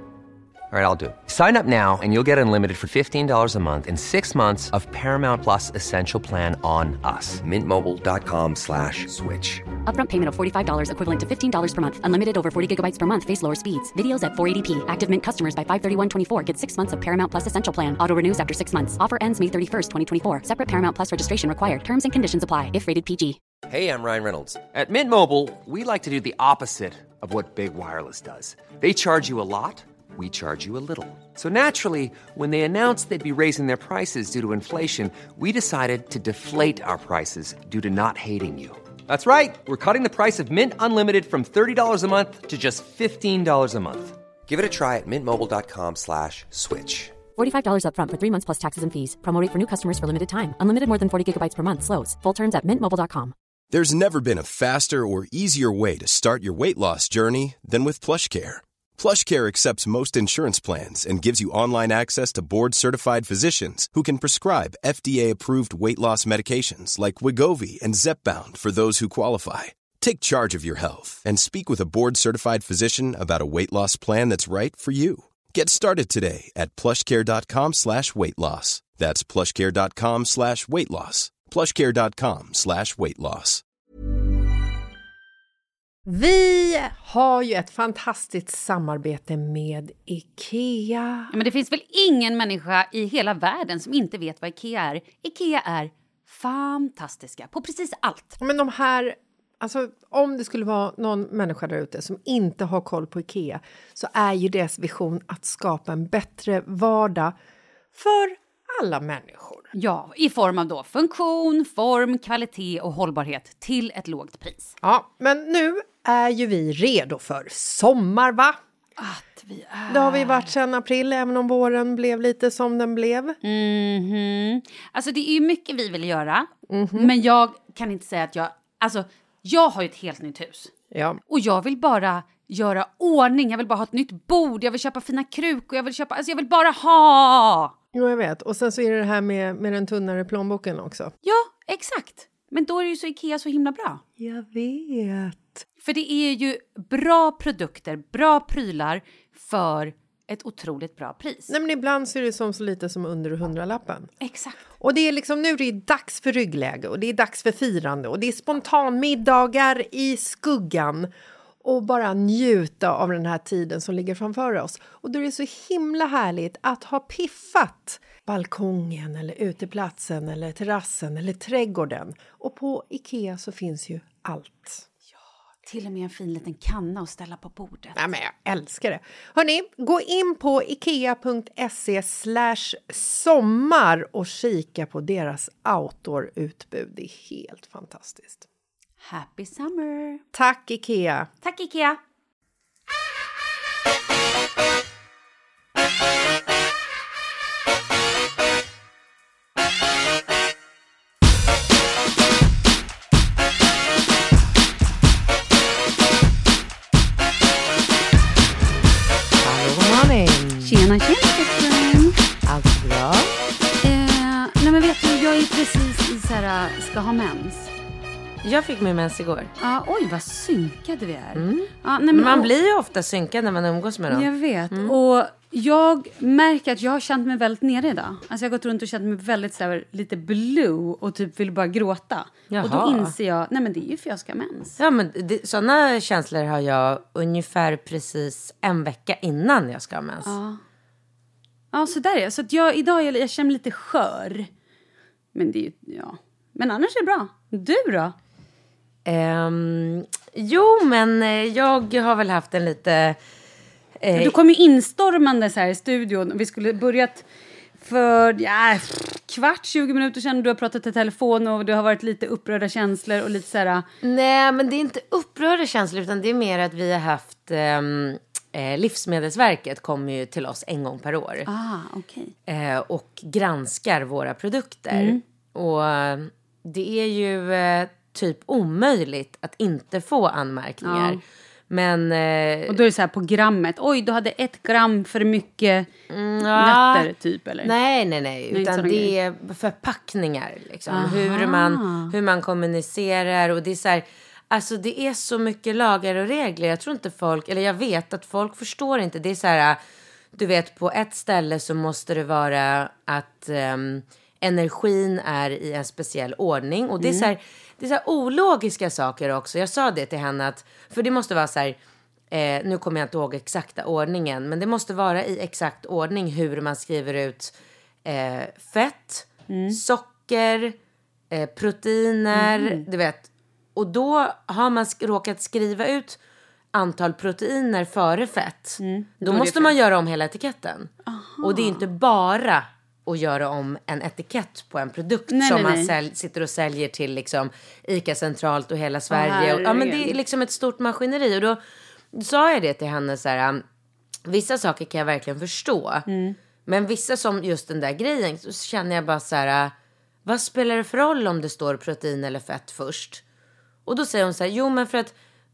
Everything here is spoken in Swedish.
All right, I'll do. it. Sign up now and you'll get unlimited for $15 a month in six months of Paramount Plus Essential Plan on us. Mintmobile.com slash switch. Upfront payment of $45 equivalent to $15 per month. Unlimited over 40 gigabytes per month. Face lower speeds. Videos at 480p. Active Mint customers by 531.24 get six months of Paramount Plus Essential Plan. Auto renews after six months. Offer ends May 31st, 2024. Separate Paramount Plus registration required. Terms and conditions apply if rated PG. Hey, I'm Ryan Reynolds. At Mint Mobile, we like to do the opposite of what Big Wireless does. They charge you a lot, we charge you a little. So naturally, when they announced they'd be raising their prices due to inflation, we decided to deflate our prices due to not hating you. That's right. We're cutting the price of Mint Unlimited from $30 a month to just $15 a month. Give it a try at mintmobile.com slash switch. $45 upfront for three months plus taxes and fees. Promo rate for new customers for limited time. Unlimited more than 40 gigabytes per month. Slows. Full terms at mintmobile.com. There's never been a faster or easier way to start your weight loss journey than with PlushCare. PlushCare accepts most insurance plans and gives you online access to board-certified physicians who can prescribe FDA-approved weight loss medications like Wigovi and Zepbound for those who qualify. Take charge of your health and speak with a board-certified physician about a weight loss plan that's right for you. Get started today at plushcare.com slash weight loss. That's plushcare.com slash weight loss. plushcare.com slash weight loss. Vi har ju ett fantastiskt samarbete med IKEA. Ja, Men det finns väl ingen människa i hela världen som inte vet vad IKEA är. IKEA är fantastiska på precis allt. Men de här... Alltså, om det skulle vara någon människa där ute som inte har koll på Ikea så är ju deras vision att skapa en bättre vardag för alla människor. Ja, i form av då funktion, form, kvalitet och hållbarhet till ett lågt pris. Ja, men nu är ju vi redo för sommar, va? Att vi är... Det har vi varit sedan april, även om våren blev lite som den blev. Mm. Mhm. Alltså det är ju mycket vi vill göra, men jag kan inte säga att jag... Alltså, jag har ju ett helt nytt hus. Ja. Och jag vill bara göra ordning, jag vill bara ha ett nytt bord, jag vill köpa fina krukor, jag vill köpa... Alltså jag vill bara ha! Jo, jag vet. Och sen så är det det här med, med den tunnare plånboken också. Ja, exakt. Men då är ju så Ikea så himla bra. Jag vet. För det är ju bra produkter, bra prylar för ett otroligt bra pris. Nej, men ibland så är det som så lite som under hundralappen. Exakt. Och det är liksom nu det är dags för ryggläge och det är dags för firande och det är spontanmiddagar i skuggan och bara njuta av den här tiden som ligger framför oss. Och då är det så himla härligt att ha piffat balkongen eller uteplatsen eller terrassen eller trädgården. Och på Ikea så finns ju allt. Till och med en fin liten kanna att ställa på bordet. Ja, men jag älskar det. Hörni, gå in på ikea.se sommar och kika på deras outdoor-utbud. Det är helt fantastiskt. Happy summer! Tack, Ikea! Tack Ikea! Hallå, god morgon! Tjena tjena Katrin! Allt bra? Eh, nej men vet du, jag är precis i så här, äh, ska ha mens. Jag fick min mens igår. Ja, oj vad synkade vi är. Mm. Ja, nej, Men man och- blir ju ofta synkad när man umgås med dem. Jag vet. Mm. Och jag märker att jag har känt mig väldigt nere idag. Alltså jag har gått runt och känt mig väldigt så här, lite blue och typ vill bara gråta. Och då Jaha. inser jag, nej men det är ju för jag ska ha mens. Ja, men det, sådana känslor har jag ungefär precis en vecka innan jag ska ha mens. Ja, så där är jag. Så att jag, idag är jag, jag känner mig lite skör. Men det är ju, ja. Men annars är det bra. Du då? Ehm, jo, men eh, jag har väl haft en lite... eh, Du kom ju instormande så här i studion och vi skulle börjat för ja, kvart, 20 minuter sedan. Du har pratat i telefon och du har varit lite upprörda känslor och lite så här... Nej, men det är inte upprörda känslor utan det är mer att vi har haft... ehm, eh, Livsmedelsverket kommer ju till oss en gång per år. Ah, okej. eh, och granskar våra produkter. Mm. Och eh, det är ju eh, typ omöjligt att inte få anmärkningar. Ja. Men... Eh, Och då är det så här på grammet. Oj, du hade ett gram för mycket nötter, typ. Eller? Mm, Nej, nej, nej. inte Utan sådana det är förpackningar. Liksom. Hur, man, hur man kommunicerar. Och det, är så här, alltså, det är så mycket lagar och regler. Jag tror inte folk, eller jag vet att folk förstår inte. Det är så här, du vet på ett ställe så måste det vara att ehm, energin är i en speciell ordning. Och det är, så här, det är så här ologiska saker också. Jag sa det till henne att, för det måste vara så här. Eh, nu kommer jag inte ihåg exakta ordningen, men det måste vara i exakt ordning hur man skriver ut eh, fett, Mm. socker, eh, proteiner, Mm. du vet. Och då har man sk- råkat skriva ut antal proteiner före fett. Mm. Då måste man göra om hela etiketten. Och det är inte bara att göra om en etikett på en produkt Nej, som nej, man nej. Säl- sitter och säljer till liksom ICA centralt och hela Sverige. och, ja, men det är herregud. liksom ett stort maskineri. Och då sa jag det till henne så här. um, Vissa saker kan jag verkligen förstå. Men vissa som just den där grejen så känner jag bara så här. uh, Vad spelar det för roll om det står protein eller fett först? Och då säger hon så här. Jo men för att